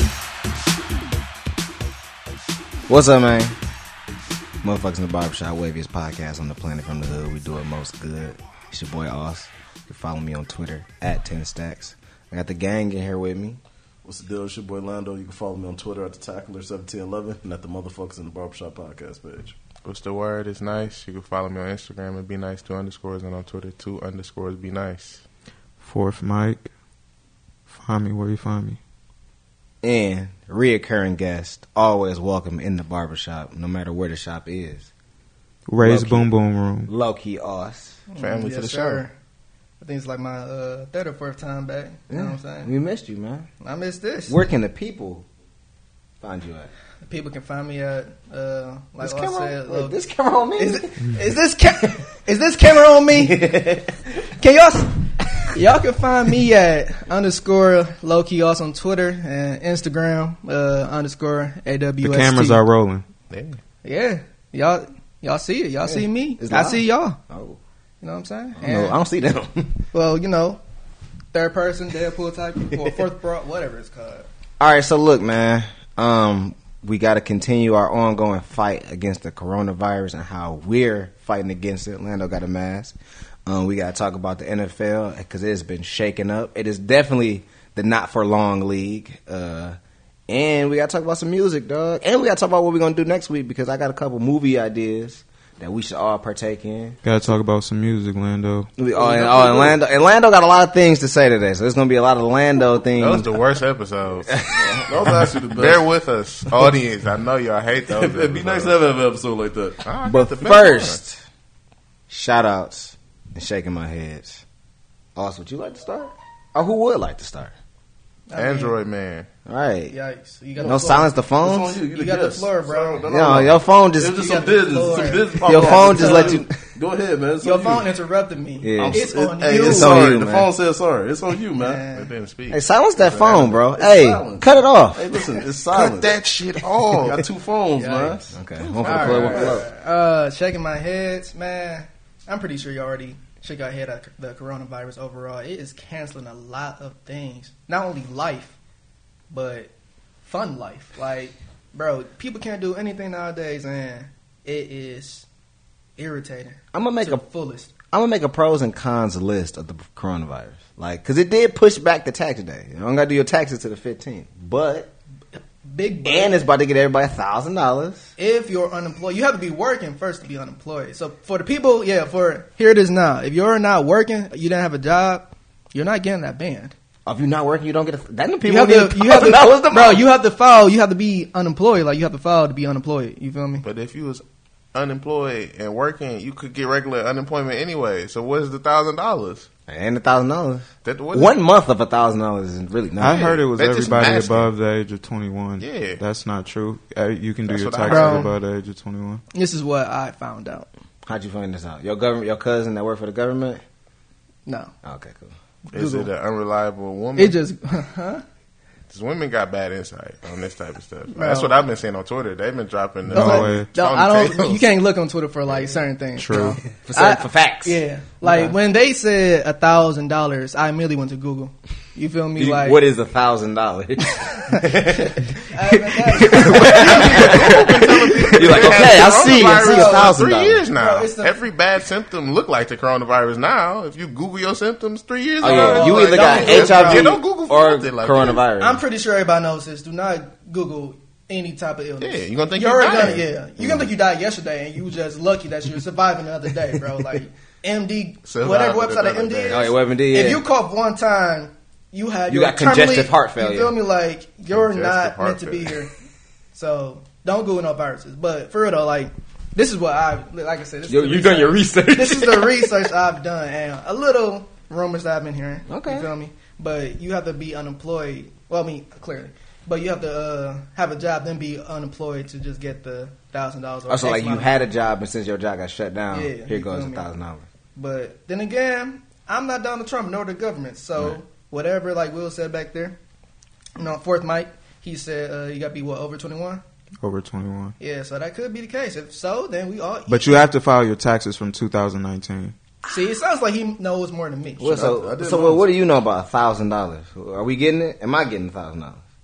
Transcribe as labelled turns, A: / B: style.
A: What's up, man? Motherfuckers in the Barbershop, waviest podcast on the planet from the hood. We do it most good. It's your boy Oz. You can follow me on Twitter at 10 Stacks. I got the gang in here with me.
B: What's the deal? It's your boy Lando. You can follow me on Twitter at the Tackler1711 and at the Motherfuckers in the Barbershop podcast page.
C: What's the word? It's nice. You can follow me on Instagram at be nice two underscores and on Twitter two underscores be nice.
D: Fourth Mike. Find me where you find me.
A: And reoccurring guest, always welcome in the barbershop, no matter where the shop is.
D: Ray's
A: Low-key.
D: Boom Boom Room.
A: Low key Oz.
C: Family to the show.
E: I think it's like my uh, third or fourth time back. You know what I'm saying?
A: We missed you, man.
E: I missed this.
A: Where can the people find you at?
E: People can find me at uh, like
A: this
E: I
A: camera,
E: said.
A: wait,
E: uh,
A: this camera on me.
E: is, is this ca- is this camera on me? Can y'all s- y'all can find me at underscore Loki also on Twitter and Instagram uh, underscore awst.
D: The cameras are rolling.
C: Yeah.
E: yeah. Y'all y'all see it. Y'all see me.
A: It's
E: I
A: live.
E: see y'all.
A: oh,
E: You know what I'm saying?
A: I don't know. I don't see them.
E: Well, you know, third person Deadpool type or fourth broad, whatever it's called.
A: All right, so look, man. Um, we got to continue our ongoing fight against the coronavirus and how we're fighting against it. Lando got a mask. Um, we got to talk about the NFL because it has been shaken up. It is definitely the not for long league. Uh, and we got to talk about some music, dog. And we got to talk about what we're gonna do next week because I got a couple movie ideas that we should all partake in.
D: Gotta talk about some music, Lando.
A: We all, and, oh, and Lando, and Lando got a lot of things to say today, so there's gonna be a lot of Lando things.
C: That was the worst episode.
B: That was actually the
C: Bear
B: best.
C: with us, audience. I know y'all hate those.
B: It'd be nice to have an episode like that.
A: But first, shout outs and shaking my heads. Austin, would you like to start? Or who would like to start?
E: I mean,
C: Android man.
A: All right.
E: Yikes! You got
A: Don't
E: the floor.
A: silence the phones.
B: It's on you. You,
E: You got the
B: guest.
E: floor, bro.
B: So, no, no,
A: No,
B: no.
A: your phone
B: It
A: just.
B: was just
E: You
B: some
E: got the
B: business.
E: floor.
B: Some business
A: Your
B: popped
A: phone
B: up.
A: just let you.
B: Go ahead, man. It's
E: Your
B: on
E: phone
B: you.
E: interrupted me.
A: Yeah.
B: I'm-
E: It's
B: it-
E: on
B: hey,
E: you.
B: It's
A: on
B: sorry.
A: you,
B: The
A: man.
B: phone says sorry. It's on you, man.
C: It didn't speak.
A: Hey, silence that phone, bro. Hey,
B: silence.
A: cut it off.
B: Hey, listen, it's silent.
C: Cut that shit
B: You
C: off.
B: got two phones, man.
A: Okay, one for the
E: All
A: plug, one
E: right.
A: for the plug.
E: Uh, shaking my heads, man. I'm pretty sure you already shook your head at the coronavirus overall. It is canceling a lot of things. Not only life, but fun life. Like, bro, people can't do anything nowadays, and it is irritating
A: I'm gonna make
E: to
A: a
E: the fullest.
A: I'm gonna make a pros and cons list of the coronavirus, like because it did push back the tax day. You don't gotta do your taxes to the 15th, but
E: Big but.
A: and it's about to get everybody a thousand dollars.
E: if you're unemployed, you have to be working first to be unemployed. So for the people, yeah, for here it is now. If you're not working, you don't have a job, you're not getting that band.
A: If you're not working, you don't get a. That people
E: You have
A: need
E: to, you have to,
A: $1,000 a
E: bro,
A: month.
E: you have to file, you have to be unemployed. Like you have to file to be unemployed. You feel me?
C: But if you was unemployed and working, you could get regular unemployment anyway. So what is the thousand dollars?
A: And a thousand dollars.
C: That what is-
A: One month of a thousand dollars is really not.
D: I heard it was
C: They just
D: everybody
C: masking.
D: above the age of 21.
C: Yeah.
D: That's not true. Uh, You can do
C: That's
D: your
C: what I
D: taxes
E: heard.
D: above the age of 21.
E: This is what I found out.
A: How'd you find this out? Your government, your cousin that worked for the government.
E: No,
A: Okay, cool.
C: Is it an unreliable woman?
E: it just, huh?
C: 'Cause women got bad insight on this type of stuff.
E: Bro.
C: That's what I've been seeing on Twitter. They've been dropping. The
D: No
E: Like,
D: way.
E: no,
C: on
E: I
C: tables.
E: don't. You can't look on Twitter for like certain things.
D: True.
A: For, cer-
E: I-
A: for facts.
E: Yeah, like when they said a thousand dollars, I immediately went to Google. You feel me?
A: You-
E: like
A: what is a thousand dollars? You're like, okay, I see, I see
C: Coronavirus
A: a
C: for
A: thousand
C: Three
A: dollars.
C: years now.
E: Bro, it's the-
C: Every bad symptom look like the coronavirus now. If you Google your symptoms, three years
A: Oh
C: ago,
A: yeah,
C: it's
A: you
C: like,
A: either
C: don't
A: got
C: Google- Yeah,
A: HIV
C: don't Google for
A: or
C: nothing like that.
A: coronavirus.
E: I'm pretty sure everybody knows this. Do not Google any type of illness.
C: Yeah, you gonna think
E: You're
C: you
E: already
C: died.
E: Gonna, yeah, you gonna think you died yesterday, and you just lucky that you're surviving another day, bro. Like MD,
C: Surviving
E: whatever website
C: another
E: of MD
C: day.
E: is.
A: Oh, yeah, WebMD, yeah.
E: If you cough one time, you had
A: You
E: your
A: got congestive
E: terminally-
A: heart
E: You
A: failure.
E: feel me? Like you're
C: Congestive
E: not
C: heart
E: meant to be
C: failure.
E: here. So don't Google no viruses. But for real though, like this is what I like. I said, this
A: you
E: is the
A: you done your research.
E: this is the research I've done and a little rumors that I've been hearing.
A: Okay.
E: You feel me? But you have to be unemployed. Well, I mean, clearly. But you have to uh, have a job, then be unemployed to just get the thousand dollars.
A: also, Oh, like you had a job, and since your job got shut down,
E: Yeah,
A: here
E: you
A: goes
E: feel
A: a
E: me?
A: thousand dollars.
E: But then again, I'm not Donald Trump nor the government. So whatever, like Will said back there, you know, fourth mic. He said uh, you got to be what over twenty one.
D: Over 21.
E: Yeah, so that could be the case. If so, then we all.
D: But you have to file your taxes from 2019.
E: see, it sounds like he knows more than me.
A: Well, so
B: I- I didn't
A: so
B: know
A: what,
B: this.
A: what do you know about thousand dollars? Are we getting it? Am I getting thousand dollars?